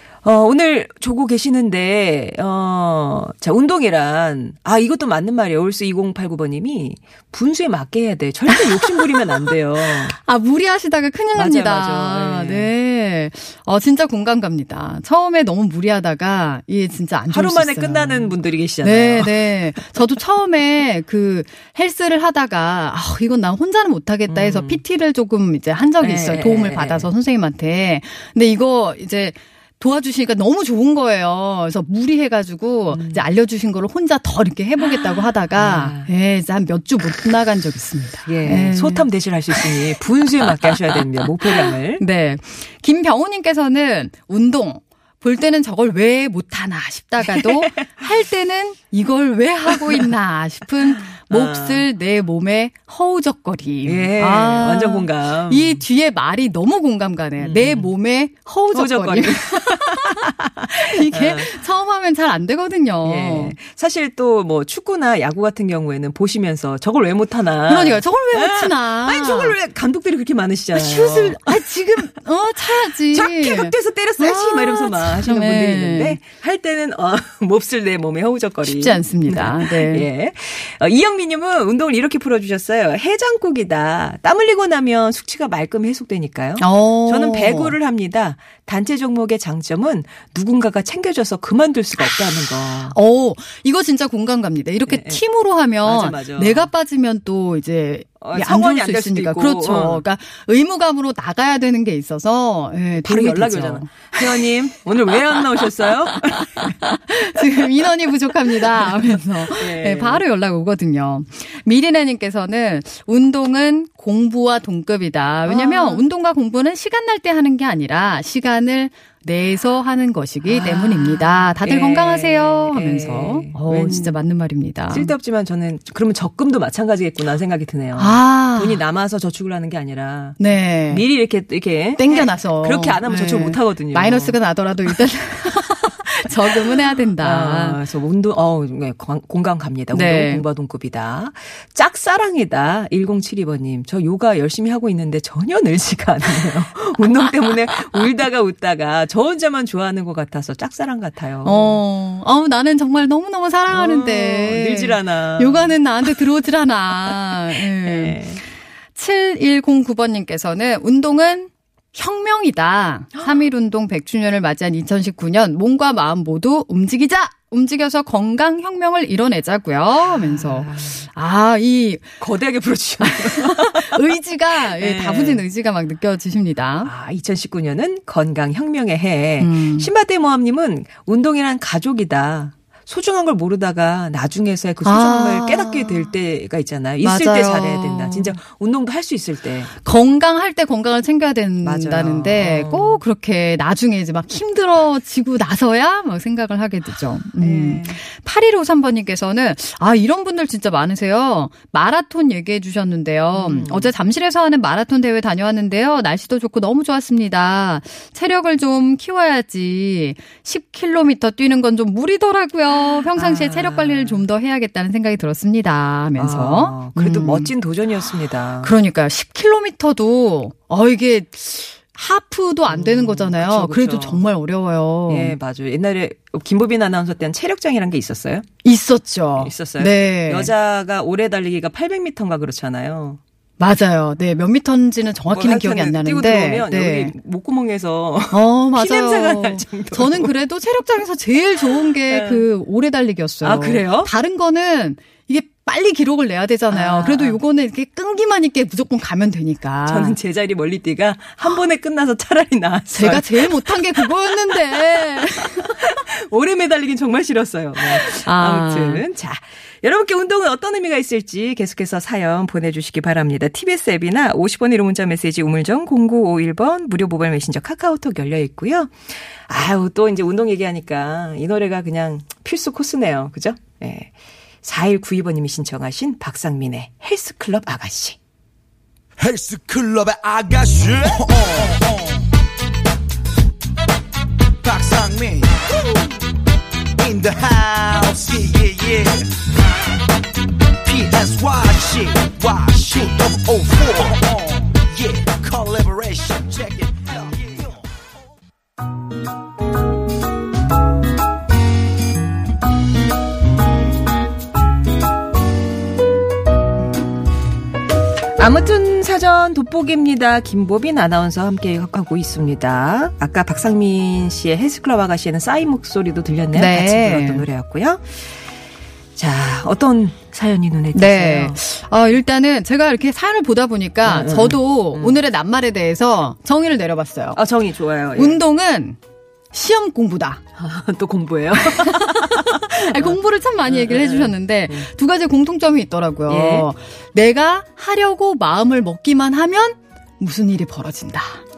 어, 오늘 조고 계시는데, 어, 자, 운동이란, 아, 이것도 맞는 말이에요. 올스 2089번님이 분수에 맞게 해야 돼. 절대 욕심 부리면 안 돼요. 아, 무리하시다가 큰일 납니다. 맞아요. 네. 네. 어, 진짜 공감 갑니다. 처음에 너무 무리하다가, 이게 진짜 안 좋을 하루 수 만에. 끝나는 분들이 계시잖아요. 네, 네. 저도 처음에 그 헬스를 하다가 아, 이건 난 혼자는 못 하겠다 해서 PT를 조금 이제 한 적이 네, 있어요. 도움을 네, 받아서 선생님한테. 근데 이거 이제 도와주시니까 너무 좋은 거예요. 그래서 무리해가지고 이제 알려주신 거를 혼자 더 이렇게 해보겠다고 하다가 아. 예, 이제 한 몇 주 못 나간 적 있습니다. 예, 예. 소탐 대실할 수 있으니 분수에 맞게 하셔야 됩니다. 목표량을. 네. 김병호님께서는 운동. 볼 때는 저걸 왜 못하나 싶다가도 할 때는 이걸 왜 하고 있나 싶은 몹쓸 내 몸의 허우적거림. 예, 아, 완전 공감. 이 뒤에 말이 너무 공감 가네요. 내 몸의 허우적거림. 허우적거림. 이게 처음 하면 잘 안 되거든요. 예. 사실 또 뭐 축구나 야구 같은 경우에는 보시면서 저걸 왜 못하나. 그러니까 저걸 왜못 치나. 아니, 저걸 왜 감독들이 그렇게 많으시잖아요. 슛을 아 지금 어 차야지. 작게 각도에서 때렸어야지 아, 막 이러면서 막 하시는 참, 분들이 예. 있는데 할 때는 어 몹쓸 내 몸에 허우적거리 쉽지 않습니다. 네. 예. 어, 이영미님은 운동을 이렇게 풀어주셨어요. 해장국이다. 땀 흘리고 나면 숙취가 말끔 해소되니까요. 어. 저는 배구를 합니다. 단체 종목의 장점은 누군가가 챙겨줘서 그만둘 수가 없다는 거. 어, 이거 진짜 공감 갑니다. 이렇게 네, 네. 팀으로 하면 맞아, 맞아. 내가 빠지면 또 이제 어, 안 성원이 안수될 수도 있고. 그렇죠. 어. 그러니까 의무감으로 나가야 되는 게 있어서 예, 바로 연락이. 오잖아. 회원님 오늘 왜 안 나오셨어요? 지금 인원이 부족합니다. 하면서 예. 네, 바로 연락 오거든요. 미리네님께서는 운동은 공부와 동급이다. 왜냐하면 아. 운동과 공부는 시간 날 때 하는 게 아니라 시간을 내서 하는 것이기 아. 때문입니다. 다들 예. 건강하세요 하면서 예. 어, 왠- 진짜 맞는 말입니다. 쓸데없지만 저는 그러면 적금도 마찬가지겠구나 생각이 드네요. 아 돈이 남아서 저축을 하는 게 아니라 네. 미리 이렇게 이렇게 땡겨놔서 그렇게 안 하면 저축을 네. 못 하거든요. 마이너스가 나더라도 일단 저금은 해야 된다. 아, 그래서 운동, 어, 네, 공- 공감 갑니다. 운동 네. 공부와 동급이다. 짝사랑이다. 1072번님. 저 요가 열심히 하고 있는데 전혀 늘지가 않네요. 운동 때문에 울다가 웃다가 저 혼자만 좋아하는 것 같아서 짝사랑 같아요. 어, 어, 나는 정말 너무너무 사랑하는데. 어, 늘질 않아. 요가는 나한테 들어오질 않아. 예. 네. 7109번님께서는 운동은 혁명이다. 3.1 운동 100주년을 맞이한 2019년 몸과 마음 모두 움직이자! 움직여서 건강 혁명을 이뤄내자고요. 하면서 아, 이 거대하게 부르주셨네요. 의지가 예, 네. 다부진 의지가 막 느껴지십니다. 아, 2019년은 건강 혁명의 해. 음. 신바대 모함님은 운동이란 가족이다. 소중한 걸 모르다가 나중에서야 그 소중함을 아. 깨닫게 될 때가 있잖아요. 있을 맞아요. 때 잘해야 된다. 진짜 운동도 할 수 있을 때. 건강할 때 건강을 챙겨야 된다는데 맞아요. 어. 꼭 그렇게 나중에 이제 막 힘들어지고 나서야 막 생각을 하게 되죠. 음. 네. 8153번님께서는 아 이런 분들 진짜 많으세요. 마라톤 얘기해 주셨는데요. 음. 어제 잠실에서 하는 마라톤 대회 다녀왔는데요. 날씨도 좋고 너무 좋았습니다. 체력을 좀 키워야지 10km 뛰는 건 좀 무리더라고요. 평상시에 아. 체력 관리를 좀 더 해야겠다는 생각이 들었습니다. 하면서 아, 그래도 음. 멋진 도전이었습니다. 그러니까요. 10km도 어 이게 하프도 안 되는 음, 거잖아요. 그쵸, 그쵸. 그래도 정말 어려워요. 예, 맞아요. 옛날에 김보빈 아나운서 때는 체력장이란 게 있었어요? 있었죠. 있었어요? 네. 여자가 오래 달리기가 800m인가 그렇잖아요. 맞아요. 네. 몇 미터인지는 정확히는 뭐 기억이 안 나는데. 네. 목구멍에서 어, 맞아요. 피냄새가 날 정도로. 저는 그래도 체력장에서 제일 좋은 게 네. 그 오래 달리기였어요. 아, 그래요? 다른 거는 이게 빨리 기록을 내야 되잖아요. 아. 그래도 요거는 이렇게 끈기만 있게 무조건 가면 되니까. 저는 제자리 멀리 뛰가 한 번에 끝나서 차라리 나았어요. 제가 제일 못한 게 그거였는데. 오래 매달리긴 정말 싫었어요. 네. 아. 아무튼 자 여러분께 운동은 어떤 의미가 있을지 계속해서 사연 보내주시기 바랍니다. TBS 앱이나 50번 1호 문자 메시지 우물정 0951번 무료 모바일 메신저 카카오톡 열려 있고요. 아유 또 이제 운동 얘기하니까 이 노래가 그냥 필수 코스네요. 그죠? 네. 4192번님이 신청하신 박상민의 헬스클럽 아가씨. 헬스클럽의 아가씨 박상민 In the house yeah yeah yeah PSY shit Y shit double 04 Yeah collaboration check it out yeah. 아무튼 사전 돋보기입니다. 김보빈 아나운서 함께 하고 있습니다. 아까 박상민 씨의 헬스클럽 아가씨에는 싸이 목소리도 들렸네요. 네. 같이 들었던 노래였고요. 자, 어떤 사연이 눈에 네. 띄세요? 어, 일단은 제가 이렇게 사연을 보다 보니까 음, 음, 저도 오늘의 낱말에 대해서 정의를 내려봤어요. 아, 정이 좋아요. 예. 운동은 시험 공부다. 또 공부해요. 아니, 공부를 참 많이 얘기를 해주셨는데 두 가지 공통점이 있더라고요. 예. 내가 하려고 마음을 먹기만 하면 무슨 일이 벌어진다.